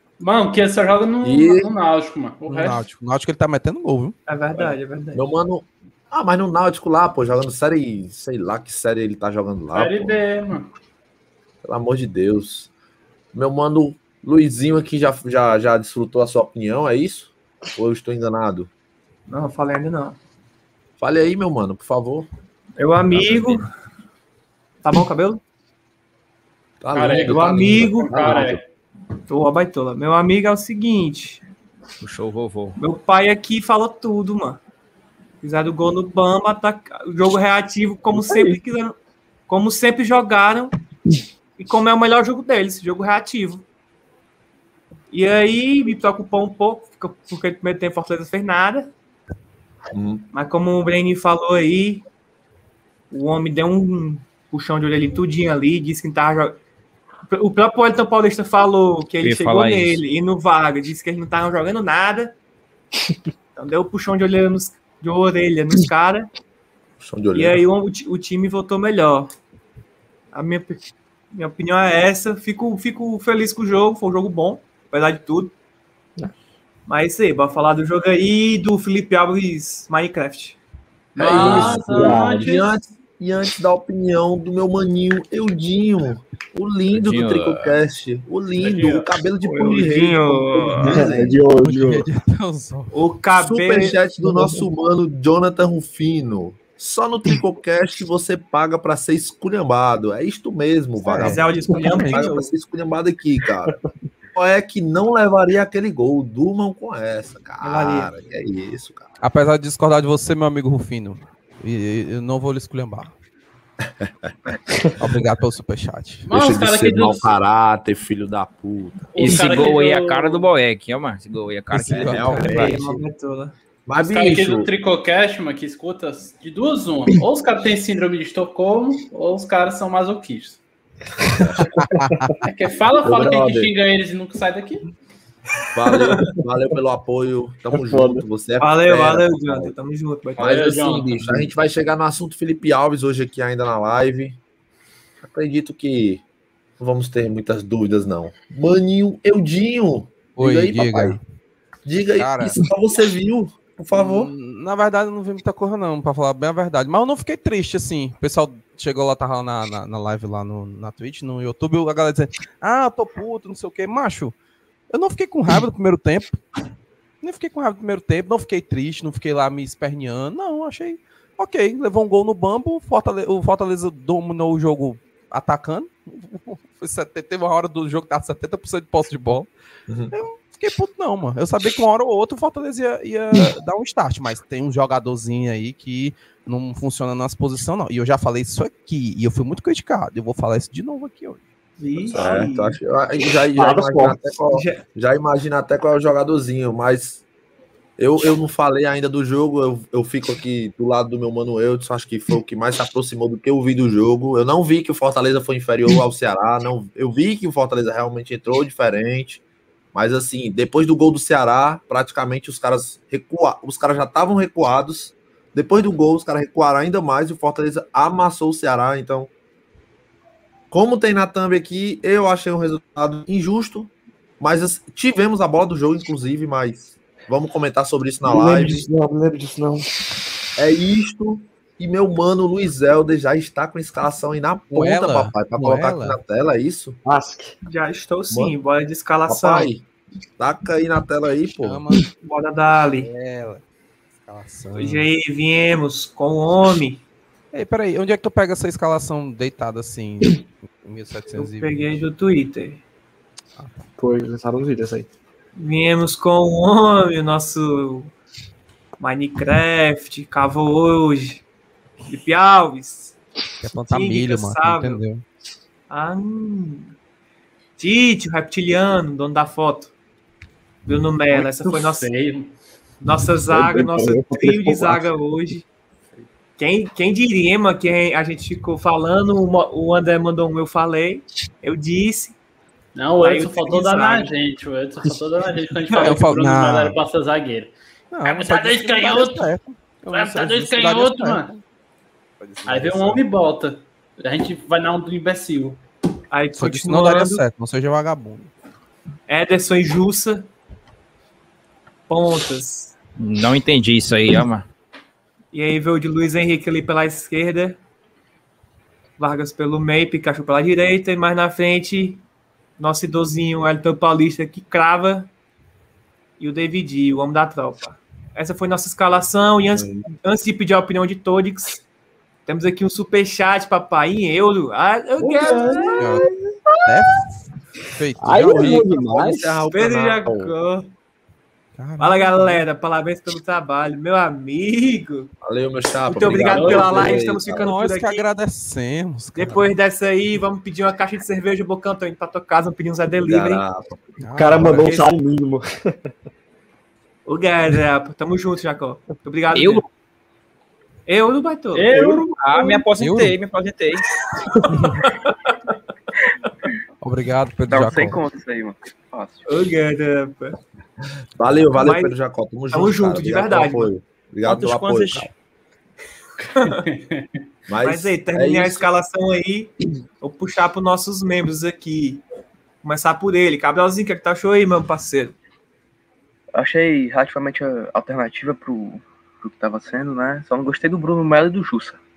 Mano, que só joga no, E- no Náutico, mano. O No resto. Náutico. O Náutico ele tá metendo gol, viu? É verdade, é verdade. Meu mano. Ah, mas no Náutico lá, pô, jogando série. Sei lá que série ele tá jogando lá. Série pô. B, mano. Pelo amor de Deus. Meu mano Luizinho aqui já, já, já desfrutou a sua opinião, é isso? Ou eu estou enganado? Não, eu falei ainda não. Fale aí, meu mano, por favor. Meu amigo, Tá bom o cabelo? Tá Careca, lindo, Meu tá lindo, amigo. tá lindo. Careca. Ô, baitola. Meu amigo é o seguinte. Puxou o vovô. Meu pai aqui falou tudo, mano. Fizeram gol no Bamba, ataca- o jogo reativo, como sempre quiseram, como sempre jogaram, e como é o melhor jogo deles, jogo reativo. E aí me preocupou um pouco, porque- no primeiro tempo Fortaleza fez nada. Hum. Mas como o Breni falou aí, o homem deu um puxão de orelha ali, tudinho ali, disse que não tava jogando. O próprio Elton Paulista falou que ele chegou nele e no Vaga disse que eles não estavam jogando nada. Então deu um puxão de orelha nos, de orelha nos caras. E aí o, o time voltou melhor. A minha, minha opinião é essa. Fico, fico feliz com o jogo, foi um jogo bom, apesar de tudo. Mas é isso aí, bora falar do jogo aí do Felipe Alves Minecraft. É Mas isso. antes- antes, e antes da opinião do meu maninho Eudinho, o lindo Eudinho. do Tricocast, o lindo, Eudinho. o cabelo de de rei. É de hoje. O cabelo. Superchat do nosso mano Jonathan Rufino. Só no Tricocast você paga pra ser esculhambado. É isto mesmo, vagabundo. áudio esculhambado, Paga pra ser esculhambado aqui, cara. Qual é que não levaria aquele gol? Durmam com essa, cara. Que é isso, cara. Apesar de discordar de você, meu amigo Rufino, e- eu não vou lhe esculhambar. Obrigado pelo superchat. Mas Deixa os de ser mau caráter, filho da puta. os Esse cara gol aí é a cara do Boeck, ó, mano. Esse gol aí é a cara Esse que gol- realmente. Mas, Os caras aqui do Tricocast, mano, que escuta de duas uma. Ou os caras têm síndrome de Estocolmo, ou os caras são masoquistas. É que fala, fala que a gente brother. xinga eles e nunca sai daqui. Valeu, valeu pelo apoio. Tamo junto. Você é Valeu, fera, valeu. Jonathan. Tamo junto. Mas Valeu, assim, Jonathan. bicho, a gente vai chegar no assunto Felipe Alves hoje aqui ainda na live. Acredito que não vamos ter muitas dúvidas, não. Maninho Eudinho. Oi, diga aí, diga. papai. Diga aí, Cara. que só você viu, por favor. Hum, Na verdade, eu não vi muita coisa, não, pra falar bem a verdade. Mas eu não fiquei triste, assim. O pessoal chegou lá, tava lá na, na, na live lá no, na Twitch, no YouTube, a galera dizendo, ah, eu tô puto, não sei o quê. Macho, eu não fiquei com raiva do primeiro tempo. Nem fiquei com raiva do primeiro tempo, não fiquei triste, não fiquei lá me esperneando. Não, achei ok. Levou um gol no bambo, o Fortaleza, o Fortaleza dominou o jogo atacando. Foi 70, teve uma hora do jogo que tava 70% de posse de bola. Uhum. Eu não fiquei puto, não, mano. Eu sabia que uma hora ou outra o Fortaleza ia, ia dar um start, mas tem um jogadorzinho aí que não funciona nas posições, não. E eu já falei isso aqui, e eu fui muito criticado. Eu vou falar isso de novo aqui hoje. Vixe. Certo, acho, eu já, imagino até qual, Já- até qual é o jogadorzinho, mas eu, eu não falei ainda do jogo, eu, eu fico aqui do lado do meu Mano Eudson, acho que foi o que mais se aproximou do que eu vi do jogo. Eu não vi que o Fortaleza foi inferior ao Ceará, não, eu vi que o Fortaleza realmente entrou diferente, mas assim, depois do gol do Ceará, praticamente os caras recua, os caras já estavam recuados. Depois do gol, os caras recuaram ainda mais e o Fortaleza amassou o Ceará, então como tem na thumb aqui, eu achei um resultado injusto, mas assim, tivemos a bola do jogo, inclusive, mas vamos comentar sobre isso na Não lembro live. disso, não, não lembro disso, não. É isto. E meu mano Luiz Helder já está com a escalação aí na ponta, ela? papai, para colocar ela? aqui na tela, é isso? Ask. Já estou sim, bora de escalação. Papai, taca aí na tela aí, pô. Chama Bora dali. ela. Escalação. Hoje aí viemos com o homem. Ei, peraí, onde é que tu pega essa escalação deitada assim? Em Eu 1720? peguei do Twitter. Foi, lançaram uns vídeos aí. Viemos com o homem, o nosso Minecraft, cavou hoje. Felipe Alves. Quer plantar milho, mano. Entendeu? Ah. Tite, o reptiliano, dono da foto. Bruno Mello, essa foi nossa, nossa zaga, nosso eu trio de zaga hoje. Quem, quem diria, mano, que a gente ficou falando, o André mandou um eu falei, eu disse. Não, o Aí Edson faltou dar na gente. O Edson faltou dar na gente quando a gente Não, falou eu que o falo- Bruno não. Melo era pra ser zagueiro. Não, Vai botar dois canhotos. Vai botar dois canhotos, mano. Aí vem um homem e bota. A gente vai na onda do imbecil. Aí Só disse que não daria certo, não seja vagabundo. Ederson e Jussa. Pontas. Não entendi isso aí, ó, mano. E aí veio o de Luiz Henrique ali pela esquerda. Vargas pelo meio, Pikachu pela direita. E mais na frente, nosso idosinho Elton Paulista que crava. E o David, o homem da tropa. Essa foi nossa escalação. E antes, antes de pedir a opinião de todos, Temos aqui um superchat, papai, em euro. Ah, eu quero. É feito. Aí já vi. Pedro. Jacó. Fala, galera. Parabéns pelo trabalho. Meu amigo. Valeu, meu chapa. Muito obrigado pela Valeu, live. Estamos cara. ficando por Nós que aqui. agradecemos. cara. Depois dessa aí, vamos pedir uma caixa de cerveja, Bocão. Tô indo pra tua casa, vamos pedir um Zé Delivery. O cara mandou um salário mínimo. O Garapa. Tamo junto, Jacó. Muito obrigado. Eu? mesmo. Eu não batou. Euro. Ah, me aposentei, me aposentei. Obrigado, Pedro Não, Jacó. sem conta isso aí, mano. Fácil. O Garapa. Valeu, valeu, Mas- Pedro Jacó. Tamo junto. Tamo junto, cara. de Obrigado verdade, pelo apoio. Obrigado pelo apoio. quantos? Mas, Mas aí, é terminei a isso. escalação aí. Vou puxar para nossos membros aqui. Começar por ele. Cabelzinho, o que, é que tu achou aí, meu parceiro? Achei relativamente a alternativa pro, pro que tava sendo, né? Só não gostei do Bruno Melo e do Jussa.